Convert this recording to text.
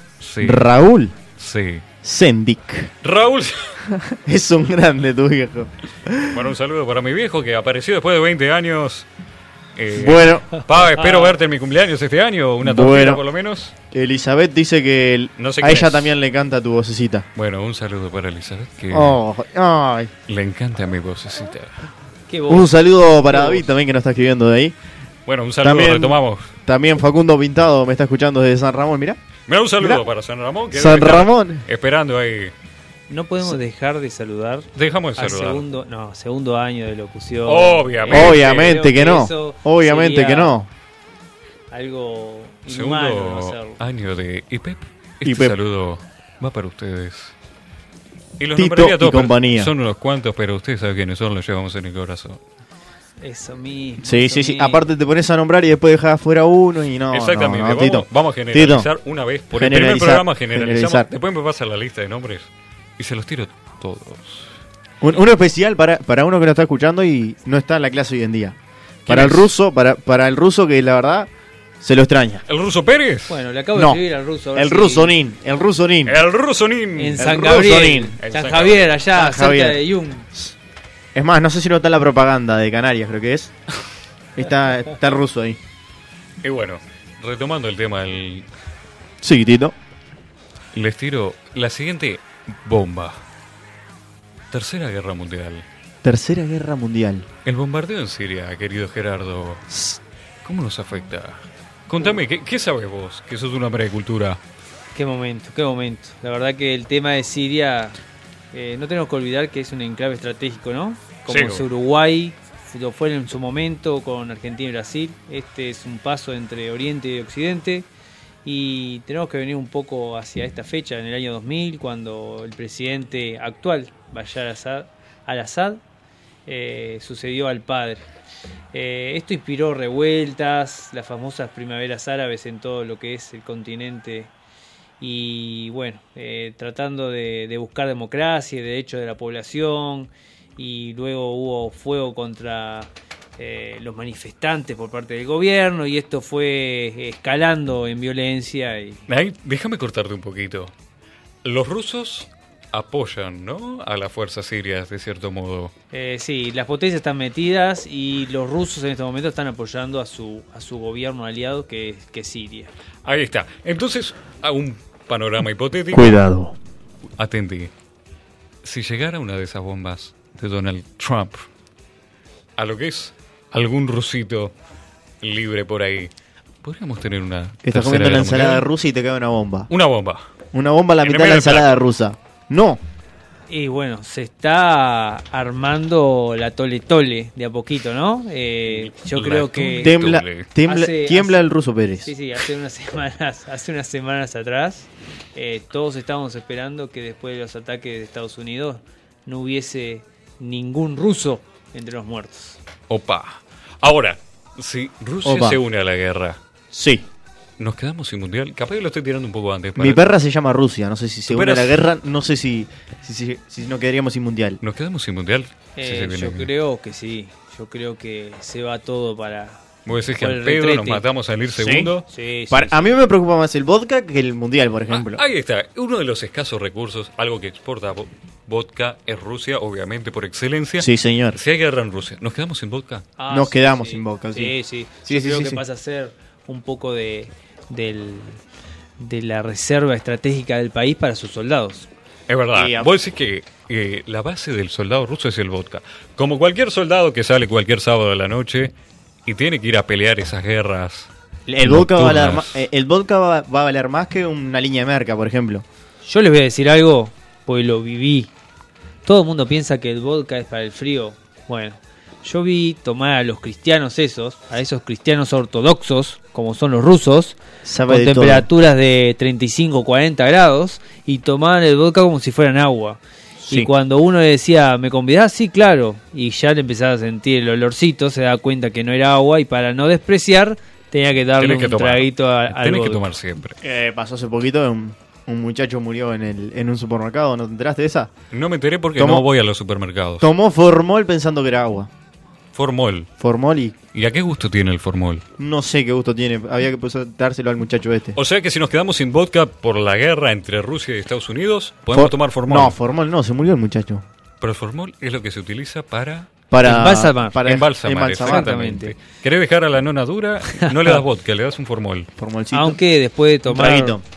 Sí, Raúl sí. Sendik. Raúl. Es un grande tu viejo. Bueno, un saludo para mi viejo que apareció después de 20 años. Eh, Bueno, Pa, espero verte en mi cumpleaños este año, una tortita Ah. Bueno. por lo menos. Elizabeth dice que el- No sé a quién ella es. también le canta tu vocecita. Bueno, un saludo para Elizabeth, que Oh, ay. le encanta mi vocecita. Uh. Qué voz. Un saludo para David también que nos está escribiendo de ahí. Bueno, un saludo, También- retomamos. También Facundo Pintado me está escuchando desde San Ramón, mirá. Mira, un saludo Mirá. para San Ramón. Que San debe estar Ramón. Esperando ahí. No podemos dejar de saludar Dejamos de al saludar. segundo, no, segundo año de locución. Obviamente. Eh, Obviamente creo que no. eso Obviamente sería que no. Algo inhumano no Segundo hacerlo. año de IPEP. Este IPEP. saludo va para ustedes. Y los Tito nombraría a todos, y pero compañía. Son unos cuantos, pero ustedes saben quiénes son, los llevamos en el corazón. Eso mismo. Sí, eso sí, sí. mismo. Aparte te pones a nombrar y después dejas fuera uno y no. Exactamente, no, no, vamos, Tito. vamos a generalizar Tito, una vez por el primer Generalizar, programa generalizamos, generalizar. después me pasa la lista de nombres y se los tiro todos. un- uno especial para, para uno que nos está escuchando y no está en la clase hoy en día. Para el es? ruso, para, para el ruso que la verdad se lo extraña. ¿El ruso Pérez? Bueno, le acabo de No. escribir al ruso. a ver El si- ruso Nin, el ruso Nin. El ruso Nin. En El San ruso Gabriel. Nin. En San Javier, allá, San cerca Javier. de Yung. Es más, no sé si no está en la propaganda de Canarias, creo que es. Está, está el ruso ahí. Y bueno, retomando el tema, el- Sí, Tito. les tiro la siguiente bomba. Tercera Guerra Mundial. Tercera Guerra Mundial. El bombardeo en Siria, querido Gerardo, ¿cómo nos afecta? Contame, ¿qué, qué sabes vos? Que sos un hombre de cultura. Qué momento, qué momento. La verdad que el tema de Siria, eh, no tenemos que olvidar que es un enclave estratégico, ¿no? Como Sí. es Uruguay, lo fue en su momento con Argentina y Brasil. Este es un paso entre Oriente y Occidente. Y tenemos que venir un poco hacia esta fecha, en el año 2000, cuando el presidente actual, Bashar al-Assad, al-Assad, eh, sucedió al padre. Eh, esto inspiró revueltas, las famosas primaveras árabes en todo lo que es el continente y bueno, eh, tratando de, de buscar democracia y derechos de la población, y luego hubo fuego contra eh, los manifestantes por parte del gobierno, y esto fue escalando en violencia. Y, Ay, déjame cortarte un poquito. Los rusos apoyan, ¿no? A las fuerzas sirias, de cierto modo. eh, sí, las potencias están metidas y los rusos en este momento están apoyando a su, a su gobierno aliado que, es- que es Siria. Ahí está. Entonces, a un panorama hipotético. Cuidado. Atendí. Si llegara una de esas bombas de Donald Trump a lo que es algún rusito libre por ahí, podríamos tener una. Estás tercera comiendo la guerra ensalada mundial. rusa y te cae una bomba. Una bomba. Una bomba a la En el mitad de medio la del plato. ensalada rusa. No. Y bueno, se está armando la tole tole de a poquito, ¿no? Eh, yo La creo que... tole- Tembla, doble. tembla- Hace- tiembla hace- el ruso Pérez. Sí, sí, hace unas semanas, hace unas semanas atrás, eh, todos estábamos esperando que después de los ataques de Estados Unidos no hubiese ningún ruso entre los muertos. Opa. Ahora, si Rusia Opa. se une a la guerra, Sí. nos quedamos sin mundial. Capaz que lo estoy tirando un poco antes. Mi para- perra se llama Rusia. No sé si se Tu une a perra la se- guerra. No sé si, si, si, si no quedaríamos sin mundial. ¿Nos quedamos sin mundial? Sí, Eh, se viene yo bien. creo que sí, yo yo creo que se va todo para. Vos decís que por al el pedo nos retrete. matamos al ir segundo. Sí, Ah, sí, Para- sí. a mí me preocupa más el vodka que el mundial, por ejemplo. Ah, ahí está, uno de los escasos recursos, algo que exporta vo- vodka es Rusia, obviamente por excelencia. Sí, señor. Si hay guerra en Rusia, ¿nos quedamos sin vodka? Ah, Nos sí, quedamos sí. sin Boca, sí. Sí, sí. Sí, Yo sí, creo sí, que sí. pasa a ser un poco de, del, de la reserva estratégica del país para sus soldados. Es verdad. Y a- Vos decís que eh, la base del soldado ruso es el vodka. Como cualquier soldado que sale cualquier sábado de la noche y tiene que ir a pelear esas guerras. El vodka, va a valer, ma- nocturnas. eh, el vodka va, va a valer más que una línea de merca, por ejemplo. Yo les voy a decir algo, pues lo viví. Todo el mundo piensa que el vodka es para el frío. Bueno, yo vi tomar a los cristianos esos, a esos cristianos ortodoxos, como son los rusos, Sabe con de todo. temperaturas de 35, 40 grados, y tomaban el vodka como si fueran agua. Sí. Y cuando uno le decía, ¿me convidás? Sí, claro. Y ya le empezaba a sentir el olorcito, se da cuenta que no era agua, y para no despreciar, tenía que darle Tenés que un tomar. traguito a- al Tenés que vodka. tomar siempre. Eh, pasó hace poquito, un, un muchacho murió en, el, en un supermercado, ¿no te enteraste de esa? No me enteré porque Tomó- no voy a los supermercados. Tomó formol pensando que era agua. Formol. Formol y ¿Y a qué gusto tiene el formol? no sé qué gusto tiene. Había que pues, dárselo al muchacho este. O sea que si nos quedamos sin vodka por la guerra entre Rusia y Estados Unidos, podemos For- tomar formol. No, formol no, se murió el muchacho. Pero el formol es lo que se utiliza para Para, Embalsamar. para em-, embalsamar. embalsamar. Exactamente. ¿Querés dejar a la nona dura? No le das vodka, le das un formol. Formolcito. Aunque después de Un tomar... traguito.